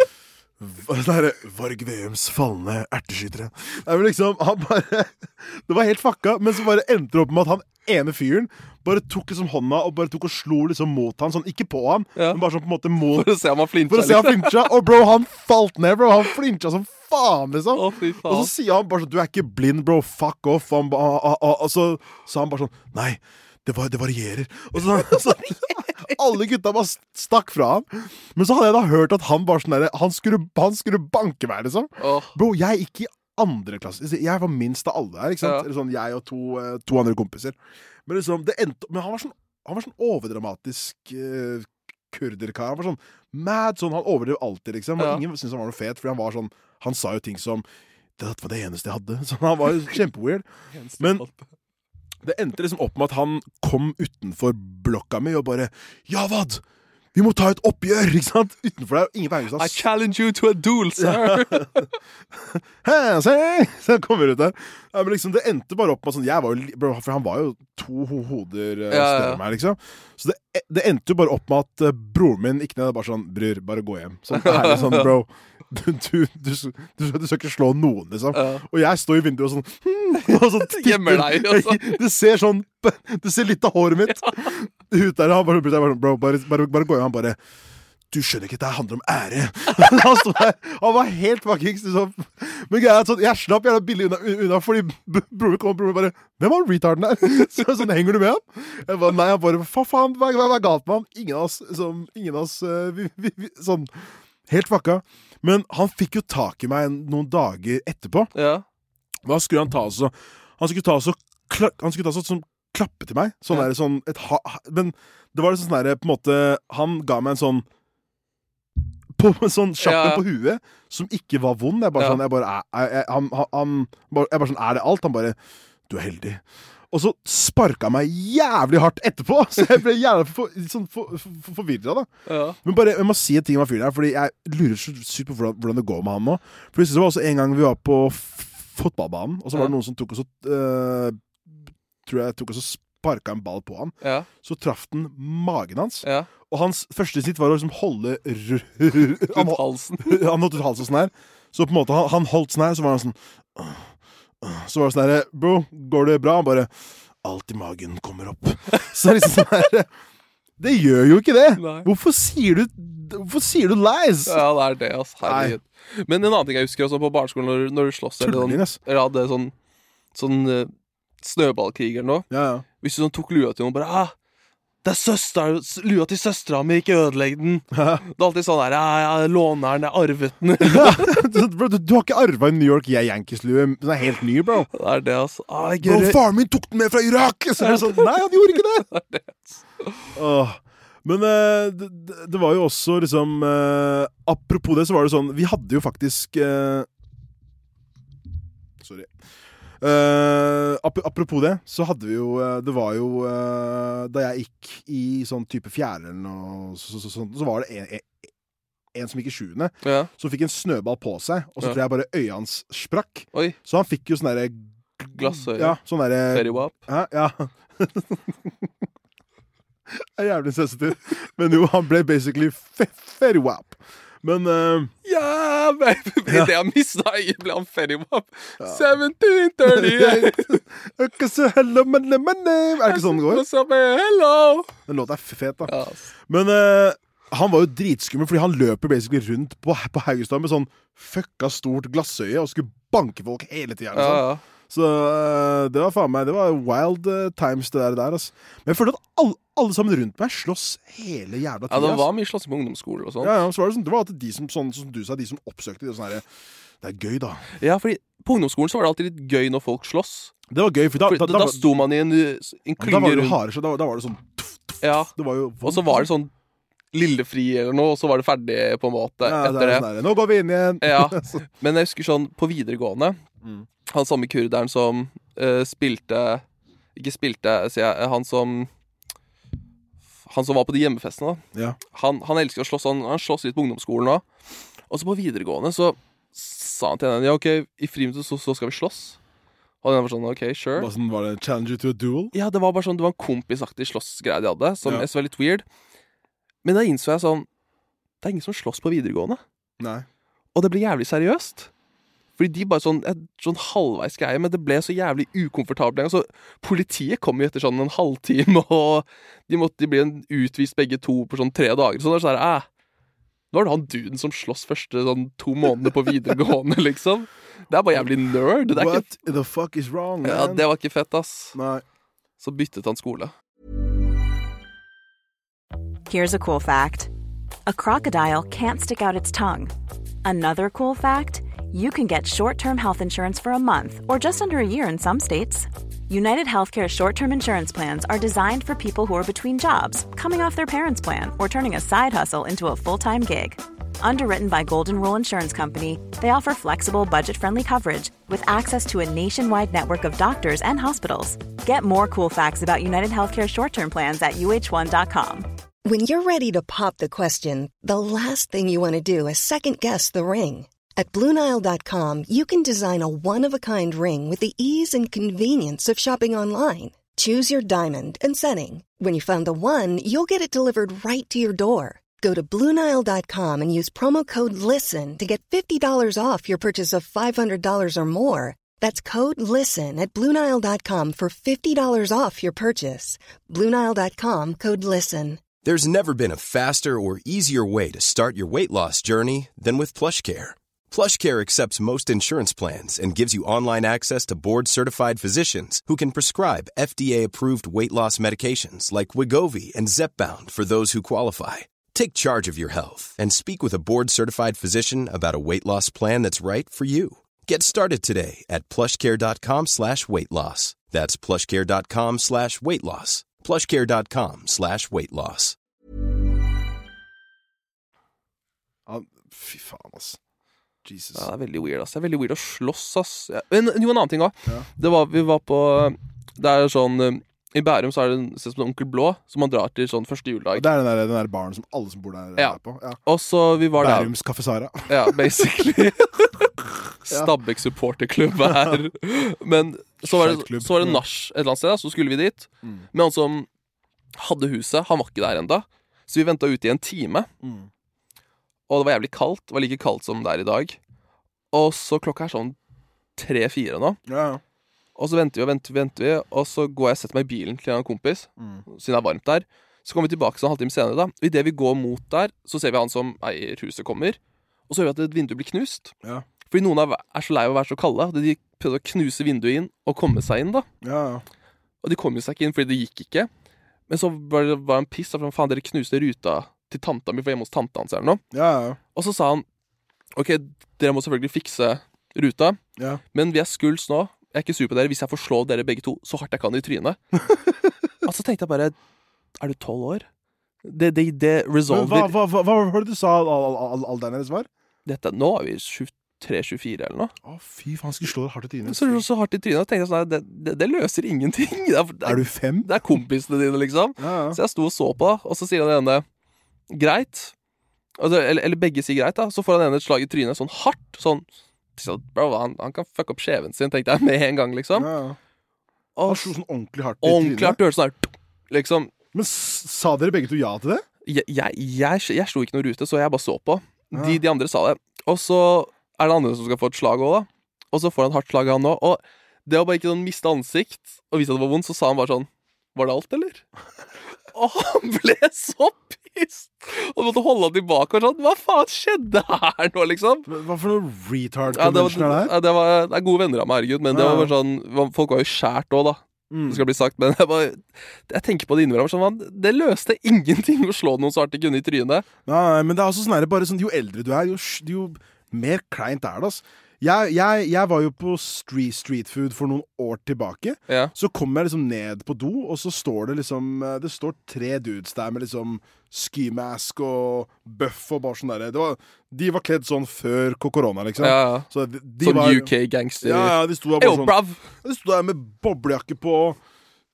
Sånn derre Varg VMs falne erteskytere. Nei, men liksom, han bare Det var helt fucka, men så bare endte det opp med at han ene fyren bare tok liksom hånda og bare tok og slo liksom mot han, sånn ikke på han, Ja. men bare sånn på en måte mot For å se om han flincha. liksom. for å se han flincha. Og bro, han falt ned, bro. Han flincha som faen, liksom. Å, fy faen. Og så sier han bare sånn Du er ikke blind, bro. Fuck off. Han, ba- ah, ah, ah. og så sa han bare sånn Nei, det, var, det varierer. Og så, så Alle gutta bare st- stakk fra han. Men så hadde jeg da hørt at han bare sånn derre han, skulle- han skulle banke meg, liksom. Åh. Bro, jeg gikk i andre klasse. Altså, Jeg var minst av alle her. ikke sant? Ja. Eller sånn, Jeg og to, eh, to andre kompiser. Men liksom, det endte Men han var sånn, han var sånn overdramatisk eh, kurderkar. Han var sånn mad sånn. Han overdrev alltid, liksom. Og Ja. Ingen syntes han var noe fet, fordi han var sånn Han sa jo ting som Dette var det eneste jeg hadde. Så han var jo kjempeweird. Men det endte liksom opp med at han kom utenfor blokka mi og bare Javad! Vi må ta et oppgjør! ikke sant? Utenfor der. Ingen på Haugestad I challenge you to a duel, sir! «Hæ, se!» Så jeg kommer ut der. Ja, men liksom, det endte bare opp med sånn jeg var jo, li- bro, For han var jo to ho hoder eh, Ja, ja, større ja. enn meg, liksom. Så det, det endte jo bare opp med at eh, broren min gikk ned og bare sånn Bror, bare gå hjem. Sånn ærlig sånn, bro. Du, du, du, s- du, du skal ikke slå noen, liksom. Og jeg står i vinduet og sånn hmm, Og så titter- Gjemmer deg, altså. Du ser sånn Du ser litt av håret mitt ut der. Han bare, bare, sånn, bro, bare, bare, bare gå hjem. Han bare du skjønner ikke, dette handler om ære. han, sto der, han var helt fuckings liksom. Men greia er at sånn, jeg slapp jævla billig unna, unna fordi b- broren kom og broren bare 'Hvem var retarden der?' Så, sånn henger du med ham? Jeg bare, nei, han bare 'Fa faen, hva, hva, hva er galt med ham?' Ingen av oss, liksom, ingen av oss eh, vi, vi, vi, Sånn helt fucka. Men han fikk jo tak i meg noen dager etterpå. ja. Hva skulle han ta oss og Han skulle ta oss og kla, Han skulle ta oss og sånn, klappe til meg. Sånn Ja. der, sånn et ha, ha- Men det var liksom sånn derre på en måte Han ga meg en sånn på, en sånn Ja, kjappen ja. på huet som ikke var vond. Jeg bare Ja. sånn Jeg bare, er- er- er- han, han, han, bare, jeg bare sånn Er det alt? Han bare Du er heldig. Og så sparka han meg jævlig hardt etterpå, så jeg ble jævlig for, sånn for, for, forvirra, da. ja. Men bare, jeg må si en ting om han fyren her, Fordi jeg lurer så sykt på hvordan, hvordan det går med han nå. For jeg synes det var også En gang vi var på f- fotballbanen, og så var det Ja. noen som tok oss og eh, Tror jeg tok oss og sparka en ball på han. Ja. Så traff den magen hans, Ja. og hans første sitt var å liksom holde ru- han, Rundt hol- halsen. han holdt ut halsen sånn her. Så på en måte han, han holdt sånn her, så var han sånn «Åh, åh». Så var det sånn her Bro, går det bra? Han bare Alt i magen kommer opp. Så liksom sånn her Det gjør jo ikke det! Nei. Hvorfor sier du Hvorfor sier du lies? Ja, det er det, altså. Herregud. Men en annen ting jeg husker også på barneskolen, når, når du slåss eller Tulling, sånn, ass. eller hadde sånn, sånn eh, snøballkrig eller noe Ja, ja. Hvis du sånn tok lua til noen bare ah, 'Det er søster, lua til søstera mi, ikke ødelegg den.' Det er alltid sånn der ja, ja, 'Låner den, jeg arvet den.' det bro, du, du har ikke arva en New York Jeg Yankees-lue. Den er helt ny, bro. er det, altså. Ah, jeg Bro, gørre- faren min tok den med fra Irak! Så er det sånn, Nei, han gjorde ikke det! Åh. Men eh, det, det- det var jo også liksom eh, Apropos det, så var det sånn Vi hadde jo faktisk eh, Sorry. Eh, ap apropos det, så hadde vi jo eh, Det var jo eh, Da jeg gikk i sånn type fjerde eller noe så, så, så, sånt, så var det en, en, en som gikk i sjuende, Ja. som fikk en snøball på seg, og så Ja. tror jeg bare øya hans sprakk. Oi. Så han fikk jo sånn derre Glassøye. Ja, sånn derre Feriwap. Hæ? Ja. Jeg er jævlig sensitiv. Men jo, han ble basically fe- feriwap. Men eh, Ja, baby, det jeg mista iblant feriwap. 1738. Ikke så hello, men, men, eh, Er det ikke sånn det går? What's up, eh, hello? Den låta er fet, da. Ja, ass. Men eh, han var jo dritskummel, fordi han løper basically rundt på, på Haugestad med sånn fucka stort glassøye og skulle banke folk hele tida. Ja, ja. Så eh, det var faen meg Det var wild eh, times, det der. der ass. Men jeg følte at alle, alle sammen rundt meg slåss hele jævla ja, tida. det var mye slåssing på ungdomsskolen og sånn. ja, ja, så var det, sånn, det var alltid de som, sånn, som du sa, de som oppsøkte det. Sånn herre, det er gøy, da. Ja, fordi på ungdomsskolen så var det alltid litt gøy når folk slåss. Det var gøy, for da, da, For da, da, var- sto man i en, en da klynge var det rundt. hardere, så da, da var det sånn tuff, tuff, Ja. Det var jo Og så var det sånn Lillefri eller noe, og så var det ferdig på en måte ja, det etter er det. Eh. sånn herre, Nå går vi inn igjen! Ja. Men jeg husker sånn på videregående Han samme kurderen som eh, spilte Ikke spilte, sier jeg. Han som Han som var på de hjemmefestene, da. Ja. Han, han elsker å slåss. Han, han slåss litt på ungdomsskolen òg. Og så på videregående så sa han til henne Ja, OK, i friminuttet så, så skal vi slåss. Og den var sånn OK, sure. Var, sånn, var det Challenger to a duel? Ja, det var bare sånn, det var en kompisaktig slåssgreie de hadde, som Ja. jeg synes var litt weird. Men da innså jeg sånn Det er ingen som slåss på videregående. Nei. Og det ble jævlig seriøst. Fordi de bare sånn, et sånn halvveis greie, men det ble så jævlig ukomfortabelt. Altså, politiet kom jo etter sånn en halvtime, og de måtte bli en, utvist begge to på sånn tre dager. Så det er sånn her, æh. Nå er det han duden som slåss første sånn to månedene på videregående, liksom. Det er bare jævlig nerd. Det, er ikke, What the fuck is wrong, man? ja, det var ikke fett, ass. Nei. Så byttet han skole. Here's a cool fact a crocodile can't stick out its tongue. Another cool fact you can get short term health insurance for a month or just under a year in some states. United Healthcare short term insurance plans are designed for people who are between jobs, coming off their parents' plan, or turning a side hustle into a full time gig. Underwritten by Golden Rule Insurance Company, they offer flexible, budget friendly coverage with access to a nationwide network of doctors and hospitals. Get more cool facts about United Healthcare short term plans at uh1.com. When you're ready to pop the question, the last thing you want to do is second guess the ring. At Bluenile.com, you can design a one of a kind ring with the ease and convenience of shopping online. Choose your diamond and setting. When you find the one, you'll get it delivered right to your door. Go to Bluenile.com and use promo code LISTEN to get $50 off your purchase of $500 or more. That's code LISTEN at Bluenile.com for $50 off your purchase. Bluenile.com code LISTEN. There's never been a faster or easier way to start your weight loss journey than with PlushCare. PlushCare accepts most insurance plans and gives you online access to board-certified physicians who can prescribe FDA-approved weight loss medications like Wigovi and Zepbound for those who qualify. Take charge of your health and speak with a board-certified physician about a weight loss plan that's right for you. Get started today at plushcare.com slash weight loss. That's plushcare.com slash weight loss. plushcare.com slash weight loss. Han, fy faen, ass. Jesus. Ja, det er veldig weird, ass. Det er veldig weird å slåss, ass. Ja. Men jo, en annen ting òg. Det var, vi var på Det er sånn um, I Bærum så er det en sted som heter Onkel Blå, som man drar til sånn første Og juledag. Det er den der, den der baren som alle som bor der, Ja. er på. Ja. Og så vi var der Bærums Kaffe Sara. Ja, basically. Stabæk supporterklubb her. Men så var det, Skøyteklubb. så var det nach et eller annet sted, da, så skulle vi dit. Men han som hadde huset, han var ikke der ennå, så vi venta ute i en time. Og det var jævlig kaldt. Det var like kaldt som det er i dag. Og så klokka er sånn tre-fire nå. Ja, ja. Og så venter vi og venter, venter vi, og så går jeg og setter meg i bilen til en annen kompis, siden det er varmt der. Så kommer vi tilbake sånn en halvtime senere. da Og Idet vi går mot der, så ser vi han som eier huset, kommer. Og så hører vi at et vindu blir knust. Ja. Fordi noen er, er så lei av å være så kalde. at De prøvde å knuse vinduet inn og komme seg inn. da ja, ja. Og de kom jo seg ikke inn, fordi det gikk ikke. Men så var det var han piss. da, for han, Faen, dere knuste ruta til tanta mi, for hjemme hos tanta hans eller noe. ja, ja. Og så sa han OK, dere må selvfølgelig fikse ruta. ja. Men vi er skuls nå. Jeg er ikke sur på dere. Hvis jeg får slå dere begge to så hardt jeg kan i trynet Og så tenkte jeg bare Er du tolv år? Det, det, det Men hva, resolver hva, hva, hva var det du sa al- al- al- alderen hennes var? dette. Nå er vi 23-24 eller noe. Å, fy faen, skulle slå deg hardt i trynet. Så, så hardt i trynet. tenkte jeg sånn, nei, det, det, det løser ingenting. Det er, det, Er er, du fem? det er kompisene dine, liksom. Ja, ja. Så jeg sto og så på, da. Og så sier han ene Greit. altså, eller, eller begge sier greit, da. Så får han ene et slag i trynet, sånn hardt. Sånn så, Bro, han, han kan fucke opp skjeven sin, tenkte jeg med en gang, liksom. Han slo sånn ordentlig hardt i Ordentlig trynet. hardt. Du hørte sånn her Liksom. Men s- sa dere begge to ja til det? Jeg, jeg, jeg, jeg slo ikke noe rute, så jeg bare så på. De, de andre sa det. Og så er det andre som skal få et slag òg, da. Og så får han et hardt slag, han òg. Og det å bare ikke sånn miste ansikt og vise at det var vondt, så sa han bare sånn Var det alt, eller? Og han ble så pissed! Og måtte holde han tilbake og sånn. Hva faen skjedde her nå, liksom? Hva for noe retard Ja, det, var, convention er det her? ja, det, var, det er gode venner av meg, herregud, men det Ja. var bare sånn man- Folk var jo skjært òg, da. Det skal bli sagt, men jeg, bare, jeg tenker på det innimellom. Sånn, man, det løste ingenting å slå noen så hardt de kunne i trynet. Nei, men det er også sånn her, bare sånn, jo eldre du er, jo, sj- jo mer kleint er det, altså. Jeg, jeg, jeg var jo på street, street food for noen år tilbake. Ja. Så kommer jeg liksom ned på do, og så står det liksom eh, Det står tre dudes der med liksom skimask og buff og bare sånn derre. Det var- De var kledd sånn før korona, liksom. Ja, ja. Så de, de Sånn var, UK-gangster. Ja, ja, de sto der bare Yo, sånn. brav! De sto der med boblejakke på